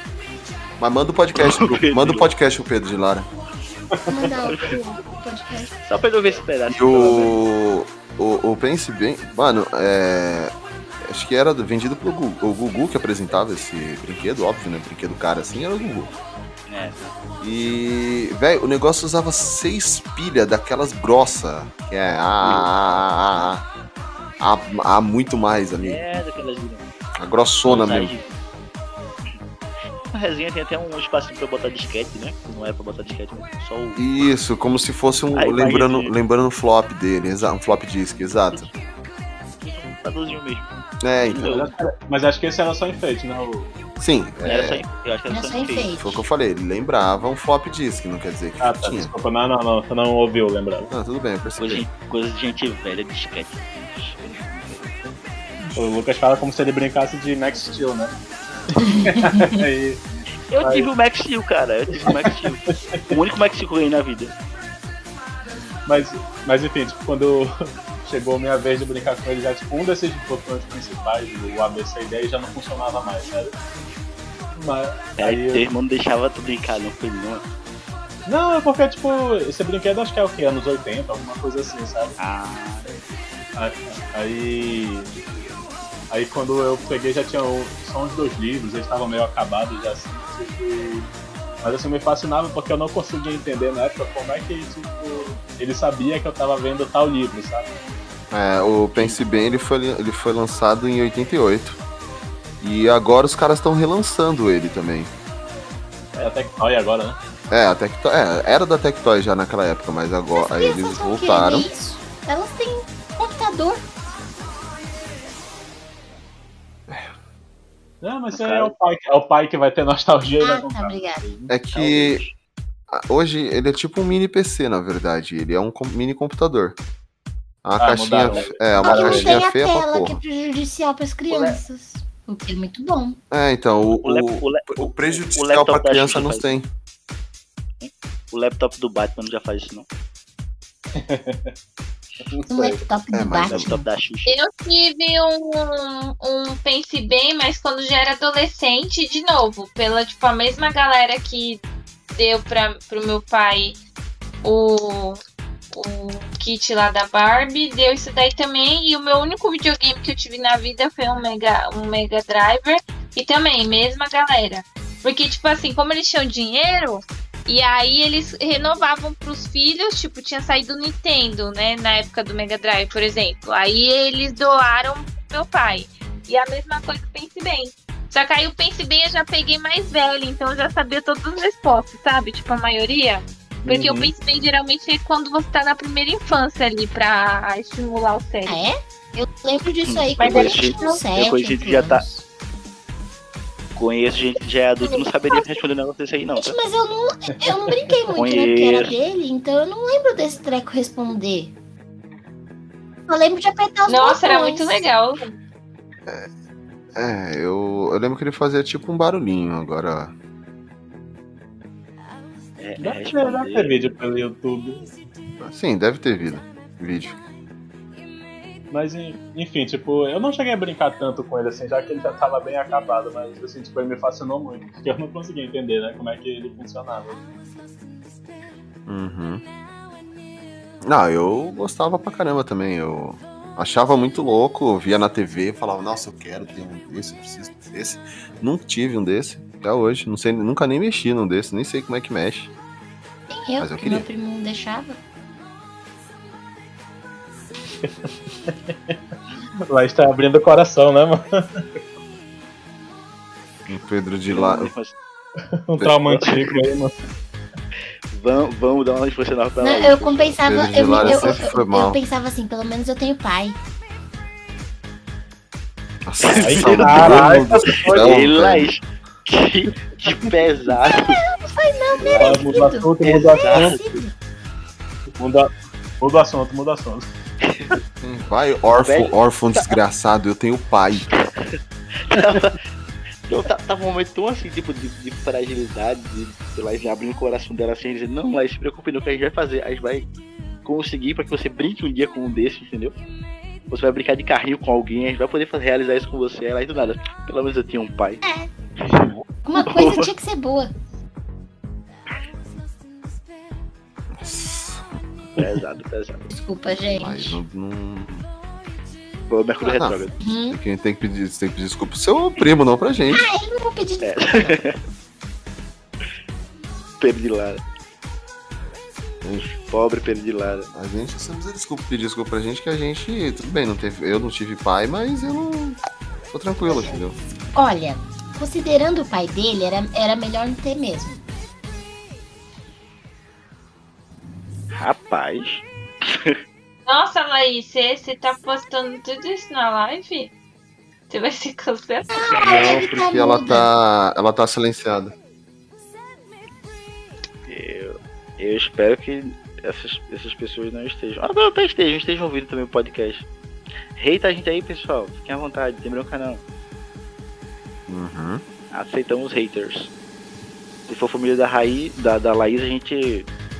Mas manda o podcast, pro, Pedro. manda o podcast pro Pedro de Lara. Vou Mandar o o podcast. Só pra ele ouvir esse pedaço. E o, o, o Pense Bem, mano, é, acho que era vendido pelo Gugu, o Gugu que apresentava esse brinquedo, óbvio, né? Brinquedo cara assim era o Gugu. É, E, velho, o negócio usava seis pilhas daquelas grossa, que é a, a, a, a, a, a muito mais ali, é daquelas não. a grossona mesmo. Na resenha tem até um espacinho pra botar disquete, né? Não é pra botar disquete, mas só o. Isso, como se fosse um, Aí vai lembrando, resenha. lembrando o flop dele, exa- um flop disc, exato. um computadorzinho mesmo. É, então, Eu- mas acho que esse era só enfeite, né? O- sim, Era é, só, em- eu acho que era Era só só enfeite. enfeite. foi o que eu falei, ele lembrava um flop disc, não quer dizer que Ah, tá, tinha. desculpa. Não, não, não, você não ouviu, lembrava. Ah, tudo bem, eu Coisa, percebi. de- coisa de gente velha, disquete. O Lucas fala como se ele brincasse de Max Steel, né? Aí, Eu Aí. tive o Max Steel, cara. Eu tive o Max Steel. o único Max Steel que eu ganhei na vida. mas, mas enfim, tipo, quando chegou a minha vez de brincar com ele, já tipo, um desses botões principais, o ABC e 10, já não funcionava mais, sabe? Mas, Aí aí teu irmão não deixava tu brincar, não foi não. Não, é porque, tipo, esse brinquedo acho que é o quê? Anos 80, alguma coisa assim, sabe? Ah. Aí. Aí quando eu peguei já tinha o- só uns dois livros, eles estavam meio acabados já assim. tipo, Mas assim, me fascinava porque eu não conseguia entender na época como é que, tipo, ele sabia que eu tava vendo tal livro, sabe? É, o Pense Bem ele foi, ele foi lançado em 88. E agora os caras estão relançando ele também. É até que. Olha agora, né? É, a Tectoy, é, era da Tectoy já naquela época, mas agora aí eles Crianças não querem voltaram. É isso. Elas têm computador. Não, mas isso aí é o pai, que- é o pai que vai ter nostalgia né? e vai Tá, comprar. obrigada. É que ah, hoje ele é tipo um mini PC, na verdade. Ele é um com- mini computador. Uma Ah, caixinha, mudaram. fe- é, uma Só que não tem caixinha a feia pra tela que é porra. prejudicial para as crianças. O que é muito bom. É, então, o, O, lap- o, o, la- o o prejudicial laptop pra da criança Xuxa não faz tem. o laptop do Batman já faz isso, não. Um laptop É, do mas O Batman. laptop da Xuxa. Eu tive um, um Pense Bem, mas quando já era adolescente, de novo, pela tipo, a mesma galera que deu pra, pro meu pai o, o kit lá da Barbie, deu isso daí também. E o meu único videogame que eu tive na vida foi um Mega, um mega Driver. E também, mesma galera. Porque, tipo assim, como eles tinham dinheiro, e aí eles renovavam pros filhos, tipo, tinha saído o Nintendo, né? Na época do Mega Drive, por exemplo. Aí eles doaram pro meu pai. E a mesma coisa que o Pense Bem. Só que aí o Pense Bem eu já peguei mais velho, então eu já sabia todas as respostas, sabe? Tipo, a maioria. Porque o Uhum. Pense Bem geralmente é quando você tá na primeira infância ali pra estimular o cérebro. Ah, é? Eu lembro disso aí Hum. Eu quando eu conheci- tinha uns eu conheci 7, que já tá- anos. Conheço gente que já é adulto e não saberia responder um negócio desse aí, não. Gente, Tá? mas eu não, eu não brinquei muito, né? Porque era dele, então eu não lembro desse treco responder. Eu lembro de apertar os Nossa, era botões. muito legal. É, eu, eu lembro que ele fazia tipo um barulhinho agora. É, é Deve ter, deve ter responder. vídeo pelo YouTube. Sim, deve ter vida. Vídeo. Mas en- enfim, tipo, eu não cheguei a brincar tanto com ele assim, já que ele já tava bem acabado, mas assim, tipo, ele me fascinou muito, porque eu não conseguia entender, né, como é que ele funcionava. Uhum. Não, eu gostava pra caramba também. Eu achava muito louco, eu via na TV, falava, nossa, eu quero ter um desse, eu preciso desse. Nunca tive um desse, até hoje. Não sei, nunca nem mexi num desse, nem sei como é que mexe. Nem eu, Mas eu que queria. meu primo não deixava. Lá está abrindo o coração, né, mano? O Pedro de lá. Um trauma antigo aí, mano. Vamos, vamos dar uma infância nova pra Não, ela. eu compensava. Pedro de Eu, me- Lara eu, sempre foi eu- mal. eu pensava assim, pelo menos eu tenho pai. Nossa, Ai, essa caraca, mulher do céu, Ei, velho. Laís, que, que pesado. Muda o assunto, muda o assunto, muda, muda o assunto, muda o assunto. Vai, órfão, Velho. órfão desgraçado, eu tenho pai. Então tá, tava um momento tão assim, tipo, de, de fragilidade, de, sei lá, de abrir o coração dela assim e dizer, não, Laís, se preocupe não, que a gente vai fazer, a gente vai conseguir pra que você brinque um dia com um desses, entendeu? Você vai brincar de carrinho com alguém, a gente vai poder fa- realizar isso com você, aí do nada, pelo menos eu tinha um pai. Uma coisa tinha que ser boa. Pesado, pesado. Desculpa, Mas gente. não. não... Foi o Mercúrio Ah, não. Retrógrado. Uhum. Quem tem que pedir, tem que pedir desculpa pro seu primo, não pra gente. Eu não vou pedir É. desculpa. Pedro de Lara. Pobre Pedro de Lara. A gente você não precisa desculpa, pedir desculpa pra gente que a gente, tudo bem, não teve, eu não tive pai, mas eu não. Tô tranquilo, entendeu? Olha, considerando o pai dele, era, era melhor não ter mesmo. Rapaz. Nossa, Laís, você você tá postando tudo isso na live? Você vai ser cancelado? Não, Porque ela tá. Ela tá silenciada. Eu, eu espero que essas, essas pessoas não estejam. Ah, não, até estejam, estejam ouvindo também o podcast. Reita a gente aí, pessoal. Fiquem à vontade, tem bronca não. Uhum. Aceitamos haters. Se for família da Raí, da, da Laís, a gente.